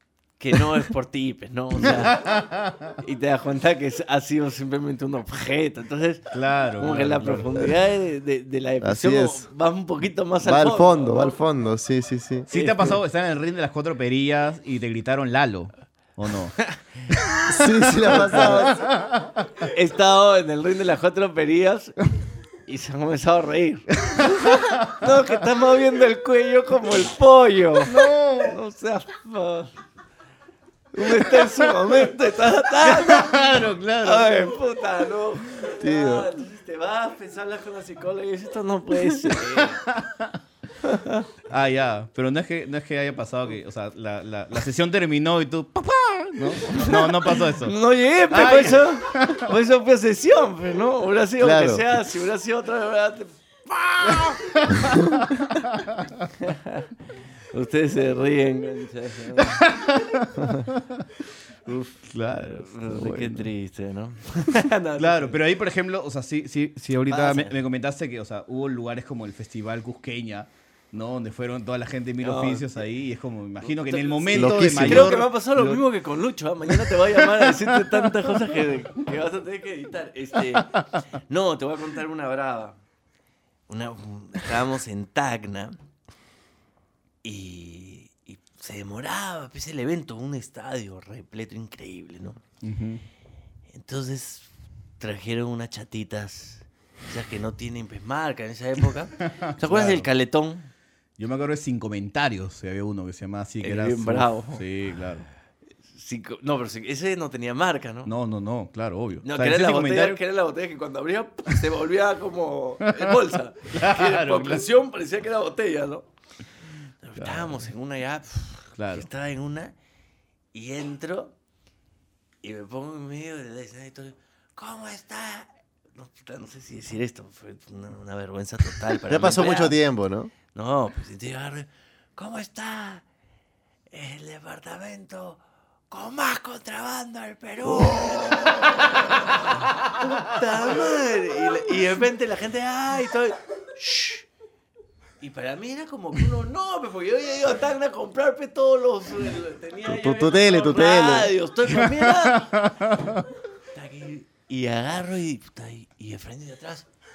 que no es por ti, pues, ¿no? O sea, y te das cuenta que es- ha sido simplemente un objeto. Entonces, Claro. como claro, que la claro. profundidad de, de- de la depresión es. como va un poquito más Va al fondo, ¿no? va al fondo, sí, sí, sí. ¿Sí te ha pasado estar en el ring de las cuatro perillas y te gritaron Lalo? ¿O no? Sí, sí, le ha pasado. He estado en el ring de las cuatro perillas y se han comenzado a reír. No, que estás moviendo el cuello como el pollo. No, no seas. pa- Uno está en su momento, está. claro, claro. Ay, puta, no. Tío. Ah, entonces te vas, pensar hablas con la psicóloga y dices, esto no puede ser. Ah, ya. Pero no es que, no es que haya pasado que, o sea, la, la, la sesión terminó y tú, ¡papá! ¿No? no, no pasó eso. No llegué, pero Ay. por eso, por eso fue sesión, pues, ¿no? Hubiera sido, aunque Claro. sea, si hubiera sido otra, verdad. Ustedes se ríen, concha. Claro. Qué triste, ¿no? Claro, pero ahí, por ejemplo, o sea, sí, sí, sí ahorita Pasa. me, me comentaste que, o sea, hubo lugares como el Festival Cusqueña, ¿no? Donde fueron toda la gente de mil No. oficios ahí y es como, me imagino que en el momento de Loquísimo. mayor... Creo que me ha pasado lo, lo- mismo que con Lucho. ¿ah? Mañana te voy a llamar a decirte tantas cosas que, que vas a tener que editar. Este, no, te voy a contar una brava. Una, estábamos en Tacna y, y se demoraba pues, el evento, un estadio repleto, increíble, ¿no? Ujú. Entonces trajeron unas chatitas, esas que no tienen pues, marca en esa época. ¿Te acuerdas del caletón? Yo me acuerdo de Sin Comentarios, que había uno que se llamaba así, que Era era... bien su- bravo. Sí, claro. Cinco- no, pero sí, ese no tenía marca, ¿no? No, no, no, claro, obvio. No, O sea, que, era ese la Sin botella, Comentarios- que era la botella que cuando abría ¡pum! se volvía como en bolsa. que Claro, por presión parecía que era botella, ¿no? Pero Estábamos en una ya. pff, Claro. yo Estaba en una y entro y me pongo en medio de la escena y todo. ¿Cómo está? No, puta, no sé si decir esto, fue una, una vergüenza total. Para Ya mí, pasó claro. mucho tiempo, ¿no? No, pues entonces yo agarré, ¿Cómo está el departamento con más contrabando del Perú? ¡Puta madre! Y, la- y de repente la gente, ¡ay! Todo, ¡Shh! Y para mí era como que uno, no, pues, porque yo había ido a Tacna a comprar pues, todos los. eh, Tenía Tu- ya tu había tele, comprado tu tele. Radios, todo eso, mira. Puta, que- Y agarro y, puta, y, y de frente y de atrás.